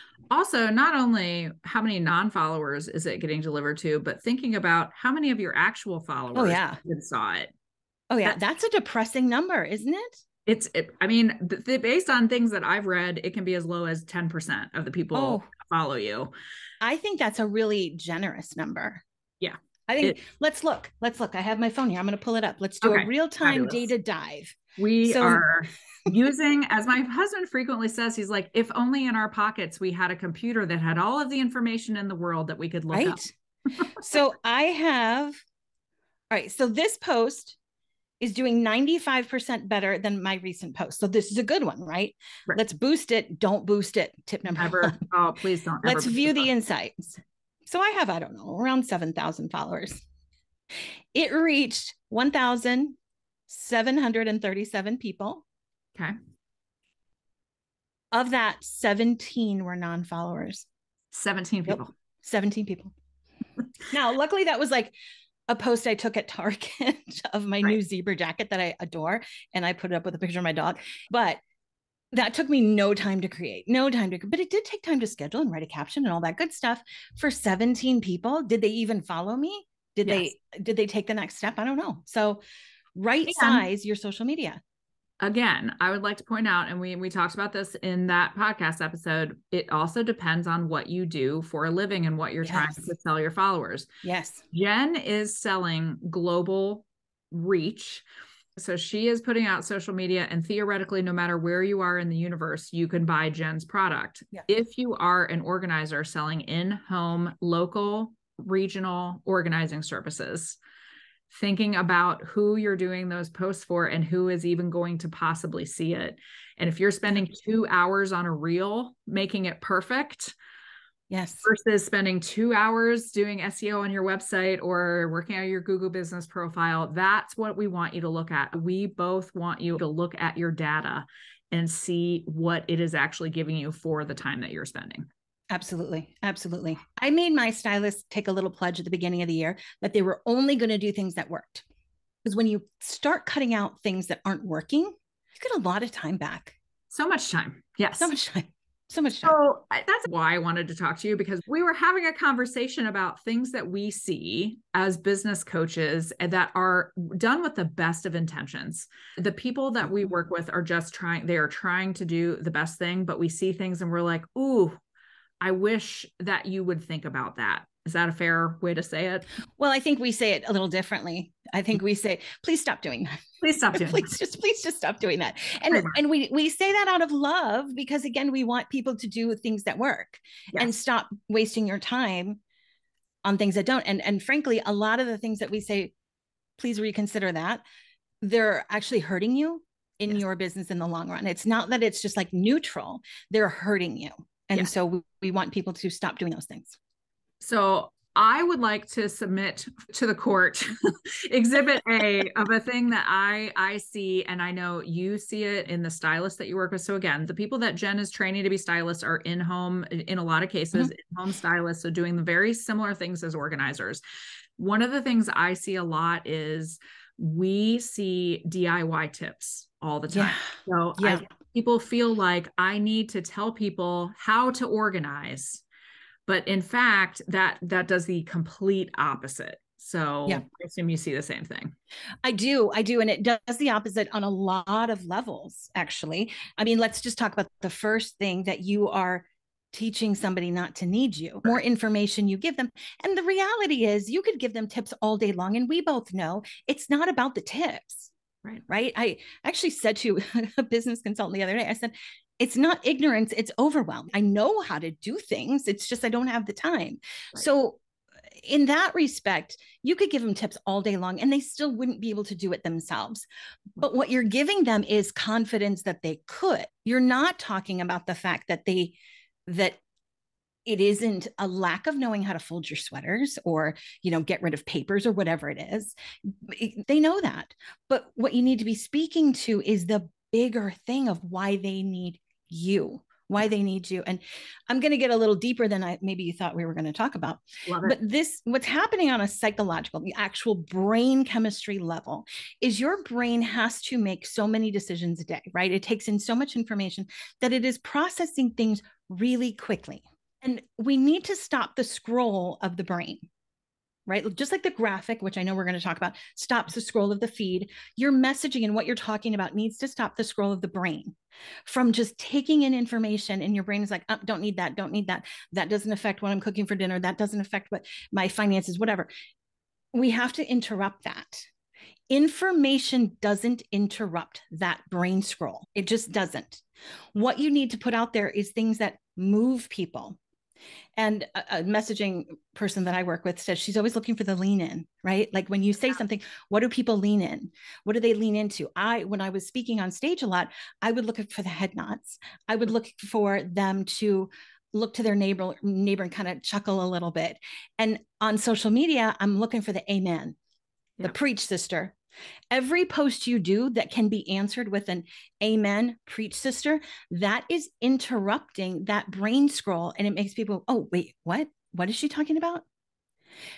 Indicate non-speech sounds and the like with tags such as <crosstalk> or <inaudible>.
also not only how many non-followers is it getting delivered to but thinking about how many of your actual oh, followers oh yeah saw it oh yeah that's a depressing number isn't it it's it, i mean th- based on things that i've read it can be as low as 10% of the people oh. follow you I think that's a really generous number. Yeah. I think It- let's look. Let's look. I have my phone here. I'm going to pull it up. Let's do Okay, a real time data dive. We So- are <laughs> using, as my husband frequently says, he's like, if only in our pockets we had a computer that had all of the information in the world that we could look right? up. so I have, all right. So this post is doing 95% better than my recent post. So this is a good one, right? Right. Let's boost it. Don't boost it. Tip number Never. one. Oh, please don't. Let's view the insights. So I have, I don't know, around 7,000 followers. It reached 1,737 people. Okay. Of that, 17 were non followers. 17 Yep. people. 17 people. <laughs> now, luckily, that was like a post I took at Target <laughs> of my new zebra jacket that I adore. And I put it up with a picture of my dog. But that took me no time to create, no time to, but it did take time to schedule and write a caption and all that good stuff for 17 people. Did they even follow me? Did Yes. they, did they take the next step? I don't know. So, right size your social media. Again, I would like to point out, and we we talked about this in that podcast episode. It also depends on what you do for a living and what you're trying to sell your followers. Yes. Jen is selling global reach. So she is putting out social media, and theoretically, no matter where you are in the universe, you can buy Jen's product. Yeah. If you are an organizer selling in home, local, regional organizing services, thinking about who you're doing those posts for and who is even going to possibly see it. And if you're spending two hours on a reel making it perfect, Yes. versus spending two hours doing SEO on your website or working on your Google business profile. That's what we want you to look at. We both want you to look at your data and see what it is actually giving you for the time that you're spending. Absolutely. Absolutely. I made my stylist take a little pledge at the beginning of the year that they were only going to do things that worked. Because when you start cutting out things that aren't working, you get a lot of time back. So much time. Yes. So much time. So much time. That's why I wanted to talk to you because we were having a conversation about things that we see as business coaches that are done with the best of intentions. The people that we work with are just trying, they are trying to do the best thing, but we see things and we're like, ooh, I wish that you would think about that. Is that a fair way to say it? Well, I think we say it a little differently. I think we say, please stop doing that. Please stop <laughs> doing that. please just please just stop doing that. And and we we say that out of love because again, we want people to do things that work and stop wasting your time on things that don't. And and frankly, a lot of the things that we say, please reconsider that, they're actually hurting you in Yes. your business in the long run. It's not that it's just like neutral, they're hurting you. And Yes. so we, we want people to stop doing those things. So I would like to submit to the court <laughs> exhibit A of a thing that I I see and I know you see it in the stylists that you work with. So again, the people that Jen is training to be stylists are in home in a lot of cases mm-hmm. in home stylists so doing the very similar things as organizers. One of the things I see a lot is we see DIY tips all the time. So Yeah. I, people feel like I need to tell people how to organize, but in fact, that that does the complete opposite. So Yeah. I assume you see the same thing. I do. I do. And it does the opposite on a lot of levels, actually. I mean, let's just talk about the first thing that you are teaching somebody not to need you. More information you give them. And the reality is, you could give them tips all day long. And we both know it's not about the tips. Right. Right. I actually said to <laughs> a business consultant the other day, I said, it's not ignorance, it's overwhelm. I know how to do things. It's just I don't have the time. Right. So, in that respect, you could give them tips all day long and they still wouldn't be able to do it themselves. But what you're giving them is confidence that they could. You're not talking about the fact that they, that it isn't a lack of knowing how to fold your sweaters or you know get rid of papers or whatever it is they know that but what you need to be speaking to is the bigger thing of why they need you why they need you and i'm going to get a little deeper than i maybe you thought we were going to talk about. But this what's happening on a psychological the actual brain chemistry level is your brain has to make so many decisions a day right? It takes in so much information that it is processing things really quickly. And we need to stop the scroll of the brain right? Just like the graphic which i know we're going to talk about stops the scroll of the feed. Your messaging and what you're talking about needs to stop the scroll of the brain from just taking in information and your brain is like oh, don't need that don't need that. That doesn't affect what i'm cooking for dinner. That doesn't affect what my finances whatever. We have to interrupt that. Information doesn't interrupt that brain scroll. It just doesn't. What you need to put out there is things that move people and a, a, messaging person that I work with says she's always looking for the lean in, right? Like when you say something, what do people lean in? What do they lean into? I, when I was speaking on stage a lot, I would look for the head nods. I would look for them to look to their neighbor neighbor and kind of chuckle a little bit. And on social media, I'm looking for the amen, the preach sister, Every post you do that can be answered with an amen, preach, sister, that is interrupting that brain scroll. And it makes people, oh, wait, what? What is she talking about?